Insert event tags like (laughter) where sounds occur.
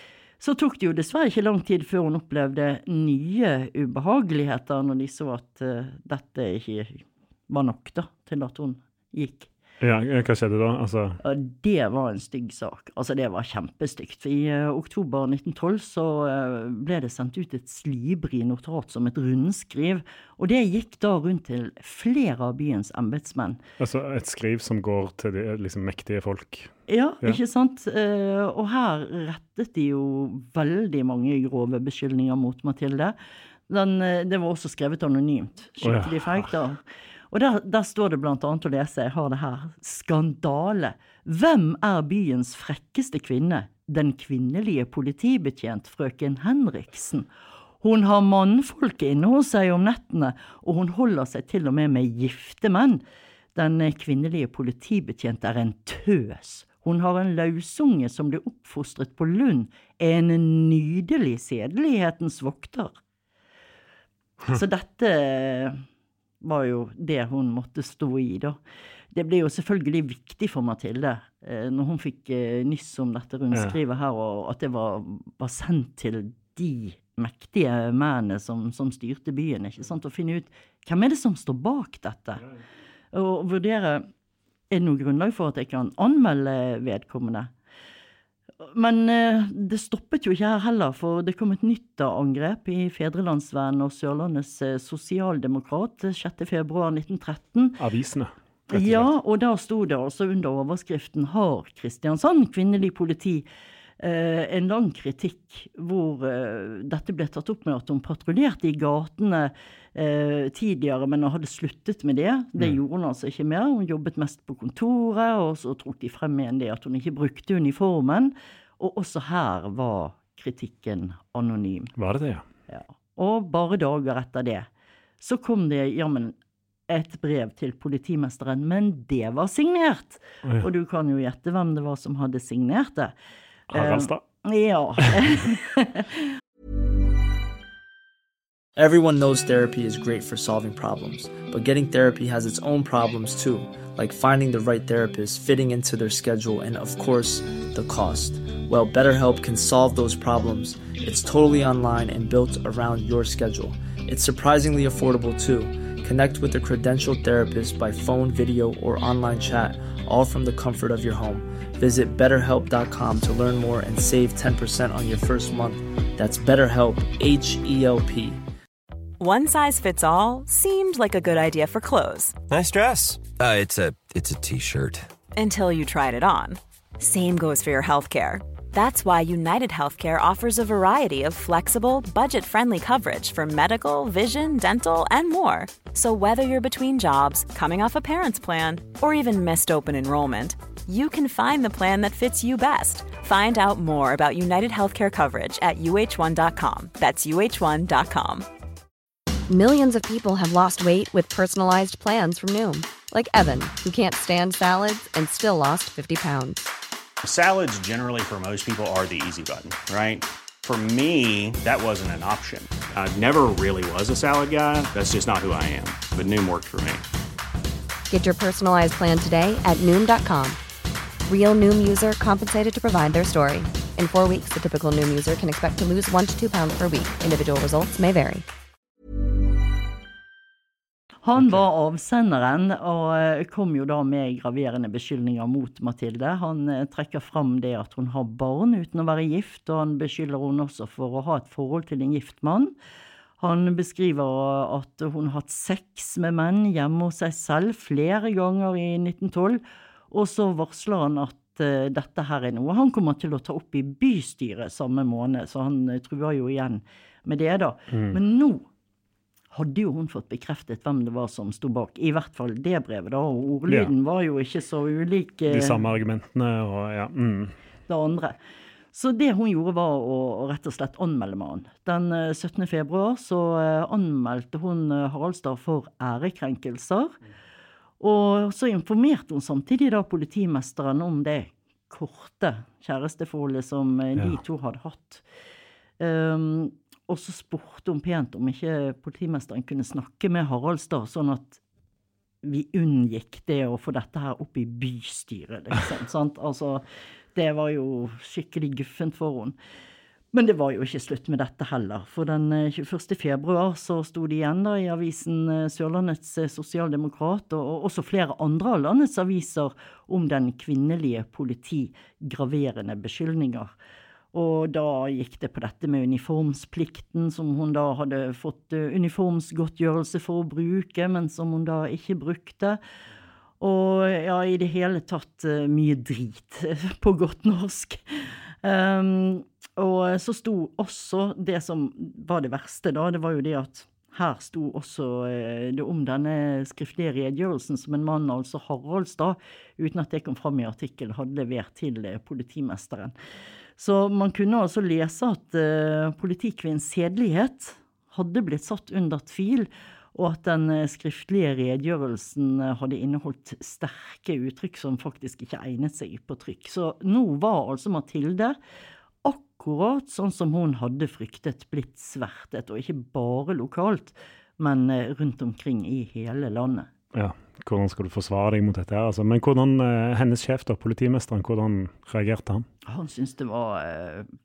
så tok det jo dessverre ikke lang tid før hun opplevde nye ubehageligheter, når de så at uh, dette ikke var nok da, til at hun gikk. Ja, Hva skjedde da? Altså... Det var en stygg sak. Altså, det var kjempestygt. I uh, oktober 1912 så uh, ble det sendt ut et slibrig notat som et rundskriv. Og det gikk da rundt til flere av byens embetsmenn. Altså et skriv som går til de liksom, mektige folk? Ja, ja. ikke sant. Uh, og her rettet de jo veldig mange grove beskyldninger mot Mathilde. Den, det var også skrevet anonymt. Skikkelig feigt, da. Og der, der, står det blant annet å lese, jeg har det her, skandale. Hvem er byens frekkeste kvinne? Den kvinnelige politibetjent frøken Henriksen. Hun har mannfolk inne hos seg om nettene, og hun holder seg til og med med gifte menn. Den kvinnelige politibetjent er en tøs. Hun har en lausunge som ble oppfostret på Lund, en nydelig sedelighetens vokter. Så dette var jo det hun måtte stå i, da. Det ble jo selvfølgelig viktig for Mathilde eh, når hun fikk eh, nyss om dette rundskrivet her, og at det var, var sendt til de mektige mennene som, som, styrte byen, ikke sant, å finne ut hvem er det som står bak dette, og vurdere er det noe grunnlag for at jeg kan anmelde vedkommende. Men eh, det stoppet jo ikke her heller, for det kom et nytt angrep i Fedrelandsvennen og Sørlandets eh, Sosialdemokrat 6.2.1913. Avisene. Ja, og da sto det altså under overskriften 'Har Kristiansand kvinnelig politi?' Eh, en lang kritikk hvor eh, dette ble tatt opp med at hun patruljerte i gatene eh, tidligere, men hun hadde sluttet med det. Det mm. gjorde hun altså ikke mer. Hun jobbet mest på kontoret, og så trodde de frem igjen det at hun ikke brukte uniformen. Og også her var kritikken anonym. Var det det, ja? ja. Og bare dager etter det så kom det jammen et brev til politimesteren, men det var signert! Og du kan jo gjette hvem det var som hadde signert det. Haraldstad. Um, ja. (laughs) Everyone knows therapy is great for solving problems, but getting therapy has its own problems too, like finding the right therapist, fitting into their schedule, and of course, the cost. Well, BetterHelp can solve those problems. It's totally online and built around your schedule. It's surprisingly affordable too. Connect with a credentialed therapist by phone, video, or online chat all from the comfort of your home. Visit betterhelp.com to learn more and save 10% on your first month. That's BetterHelp, H E L P. One size fits all seemed like a good idea for clothes Nice dress. Uh, it's a it's a t-shirt. until you tried it on. Same goes for your healthcare. That's why United Healthcare offers a variety of flexible, budget friendly coverage for medical, vision, dental, and more. So, whether you're between jobs, coming off a parent's plan, or even missed open enrollment, you can find the plan that fits you best. Find out more about United Healthcare coverage at uh1.com. That's uh1.com. Millions of people have lost weight with personalized plans from Noom, like Evan, who can't stand salads and still lost 50 pounds. Salads, generally, for most people, are the easy button, right? For me, that wasn't an option. I never really was a salad guy. That's just not who I am. But Noom worked for me. Get your personalized plan today at Noom.com. Real Noom user compensated to provide their story. In four weeks, the typical Noom user can expect to lose one to two pounds per week. Individual results may vary. Han var avsenderen, og eh, kom jo da med graverende beskyldninger mot Mathilde. Han eh, trekker fram det at hun har barn uten å være gift, og han beskylder hun også for å ha et forhold til en gift mann. Han beskriver at hun har hatt sex med menn hjemme hos seg selv flere ganger i 1912, og så varsler han at eh, dette her er noe han kommer til å ta opp i bystyret samme måned, så han truer jo igjen med det, da. Men nå hadde jo hun fått bekreftet hvem det var som sto bak, i hvert fall det brevet, da, og ordlyden var jo ikke så ulik De eh, samme argumentene og ja. Mm. det andre. Så det hun gjorde var å, å rett og slett anmelde mannen. Den eh, 17. februar så eh, anmeldte hun eh, Haraldstad for ærekrenkelser. Og så informerte hun samtidig da politimesteren om det korte kjæresteforholdet som eh, de Ja. to hadde hatt. Um, og så spurte hun pent om ikke politimesteren kunne snakke med Haraldstad, sånn at vi unngikk det å få dette her opp i bystyret, liksom. (laughs) sant? Altså, det var jo skikkelig guffent for henne. Men det var jo ikke slutt med dette heller. For den eh, 21. februar så sto det igjen da i avisen eh, Sørlandets eh, Sosialdemokrat, og også flere andre av landets aviser, om den kvinnelige politi graverende beskyldninger. Og da gikk det på dette med uniformsplikten, som hun da hadde fått eh, uniformsgodtgjørelse for å bruke, men som hun da ikke brukte. Og ja, i det hele tatt eh, mye drit, (laughs) på godt norsk. Um, og så sto også det som var det verste, da, det var jo det at her sto også eh, det om denne skriftlige redegjørelsen som en mann, altså Haraldstad, uten at det kom fram i artikkelen, hadde levert til politimesteren. Så man kunne altså lese at uh, politikvinnens sedelighet hadde blitt satt under tvil, og at den eh, skriftlige redegjørelsen eh, hadde inneholdt sterke uttrykk som faktisk ikke egnet seg på trykk. Så nå var altså Mathilde akkurat sånn som hun hadde fryktet blitt svertet, og ikke bare lokalt, men eh, rundt omkring i hele landet. Ja. Hvordan skal du forsvare deg mot dette? her? Altså, men hvordan eh, hennes sjef, da, politimesteren, hvordan reagerte han? Han syntes det var eh,